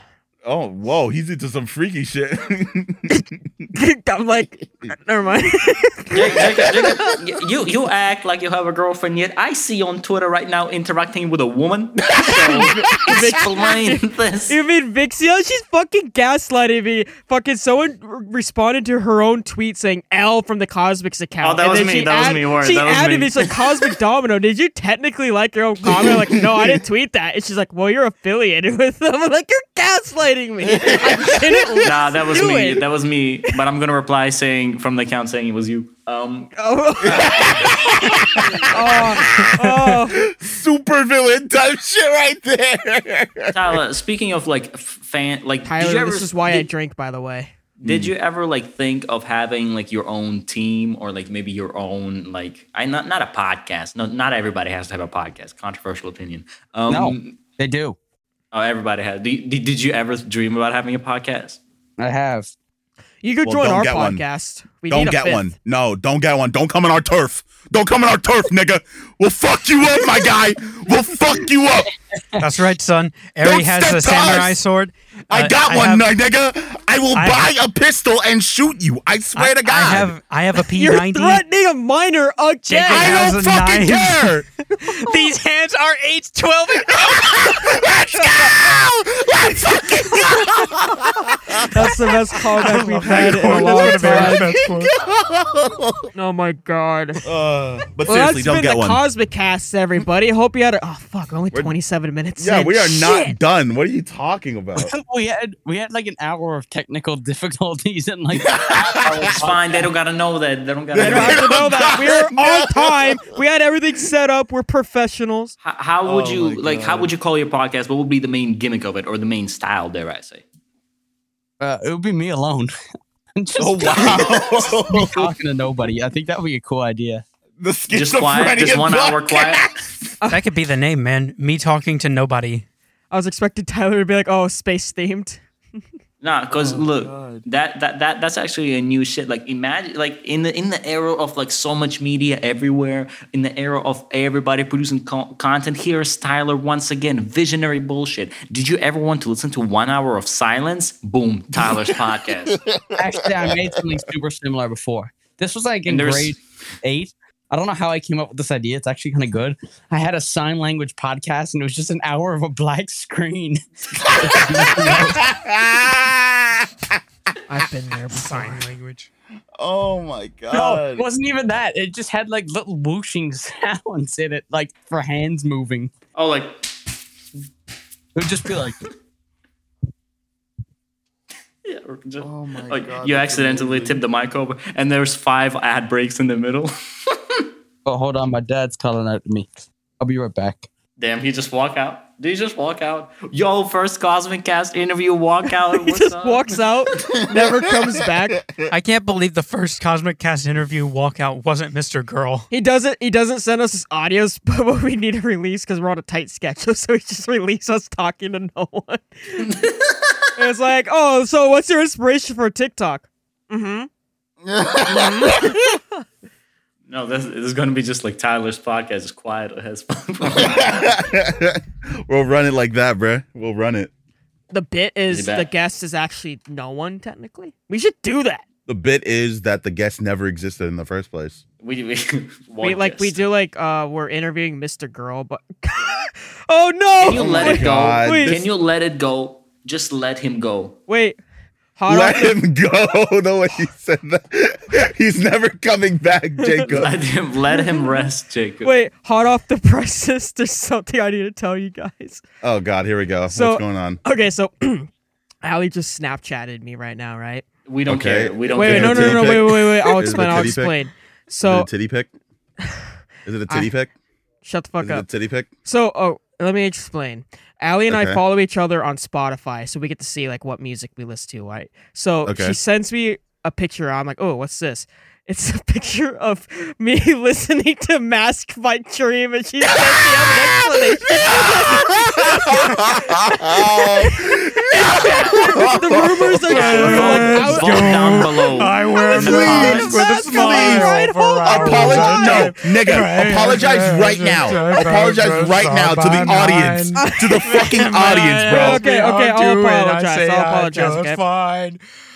Oh, whoa, he's into some freaky shit. I'm like, never mind. Jacob, Jacob, Jacob, y- you you act like you have a girlfriend, yet I see on Twitter right now interacting with a woman. So explain this. you mean Vixia? She's fucking gaslighting me. Fucking someone r- responded to her own tweet saying L from the Cosmics account. Oh, that And was then me. she That was me. Word. She That was added me. me. It's like Cosmic Domino. Did you technically like your own comment? I'm like, no, I didn't tweet that. And she's like, well, you're affiliated with them. I'm like, you're gaslighting me. I didn't. Nah, that was Do me. it. That was me. But I'm gonna reply saying from the account saying it was you. Um, Oh. oh, oh. Super villain type shit right there. Tyler, speaking of like f- fan, like did you Tyler, ever- this is why I did, drink, by the way. did Hmm. you ever like think of having like your own team or like maybe your own like I not not a podcast. No, not everybody has to have a podcast. Controversial opinion. Um, No. They do. Oh, everybody has. Do you- Did, did you ever dream about having a podcast? I have. You could Well, join don't our get one. podcast. We need Don't a get fifth. one. No, don't get one. Don't come on our turf. Don't come on our turf, nigga. We'll fuck you up, my guy. We'll fuck you up. That's right, son. Eri Don't has step a to samurai us. sword. I Uh, got one, have- ni- nigga. I will I buy a pistol and shoot you. I swear I, to God. I have uh, I have a P You're ninety. threatening a minor Jacob again. I has don't a fucking knife. care. These hands are H twelve. Let's go. Let's fucking That's the best callback we've had in a long time. Oh my god. Uh, but seriously, Well, that's don't been get the one. Cosmic Cast, everybody. Hope you had a. Oh fuck, only twenty seven minutes. yeah, in. we are Shit. not done. What are you talking about? we had we had like an hour of technical difficulties and like It's fine. They don't gotta know that. They don't gotta They know. You have that. to know that we are on time. We had everything set up. We're professionals. How, how would Oh you my like? How God. would you call your podcast? What would be the main gimmick of it, or the main style? Dare I say? uh, it would be me alone. I'm just Oh wow. be talking to nobody. I think that would be a cool idea. the Just quiet. Just schizophrenia one hour podcast. quiet. That could be the name, man. Me talking to nobody. I was expecting Tyler to be like, "Oh, space themed." Nah, Oh, cause look, that that that that's actually a new shit. Like imagine, like in the in the era of like so much media everywhere, in the era of everybody producing co- content, here's Tyler once again, visionary bullshit. Did you ever want to listen to one hour of silence? Boom, Tyler's podcast. Actually, I made something super similar before. This was like in And there's- grade eight. I don't know how I came up with this idea. It's actually kind of good. I had a sign language podcast, and it was just an hour of a black screen. I've been there before. Ah, Sign language. oh my No, it god. wasn't even that. It just had like little whooshing sounds in it, like for hands moving. oh, like It would just be like, yeah, or just- Oh my like God, you that's accidentally amazing. tip the mic over, and there's five ad breaks in the middle. "Oh, hold on, my dad's calling out to me. I'll be right back." Damn, he just walk out. Did he just walk out? Yo, first Cosmic Cast interview, walk out. He What's just up? walks out, never comes back. I can't believe the first Cosmic Cast interview walkout wasn't Mr. Girl. He doesn't. He doesn't send us his audios, but what we need to release because we're on a tight schedule. So he just released us talking to no one. it's like, oh, so what's your inspiration for TikTok? Mm-hmm. No, this, this is going to be just like Tyler's podcast, just quiet as fuck. we'll run it like that, bruh. We'll run it. The bit is bet. the guest is actually no one technically. We should do that. The bit is that the guest never existed in the first place. we, we, We, one like we guest. do like uh we're interviewing Mr. Girl, but oh no! Can you let wait, it go? God, Wait. Can you let it go? Just let him go. Wait, hot Let off the, him go. No way he said that. He's never coming back, Jacob. Let him let him rest, Jacob. wait, hot off the presses. There's something I need to tell you guys. Oh God, here we go. So- What's going on? Okay, so Allie just Snapchatted me right now, right? We don't Okay. care. We don't Wait, wait, care. no, no, no, no, wait, Titty wait, wait. I'll Is it a explain. I'll titty pic? explain. Is it a titty pic? Is it So a titty I- pic? shut the Is fuck it a up. titty pic? So, oh, let me explain. Allie and I Okay. follow each other on Spotify, so we get to see like what music we listen to, right? So she Okay. sends me a picture. I'm like, oh, what's this? It's a picture of me listening to Mask My Dream, and she sends me up an explanation. the rumors are true. Like, I Vote was- down below. I wear a Please, mask with mask a with a please. smile smile for hours Apologize, no, nigga. Right. Apologize right now. Apologize right now to the audience, Uh, to the fucking audience, bro. Okay, okay, I'll apologize, I'll apologize, okay? fine.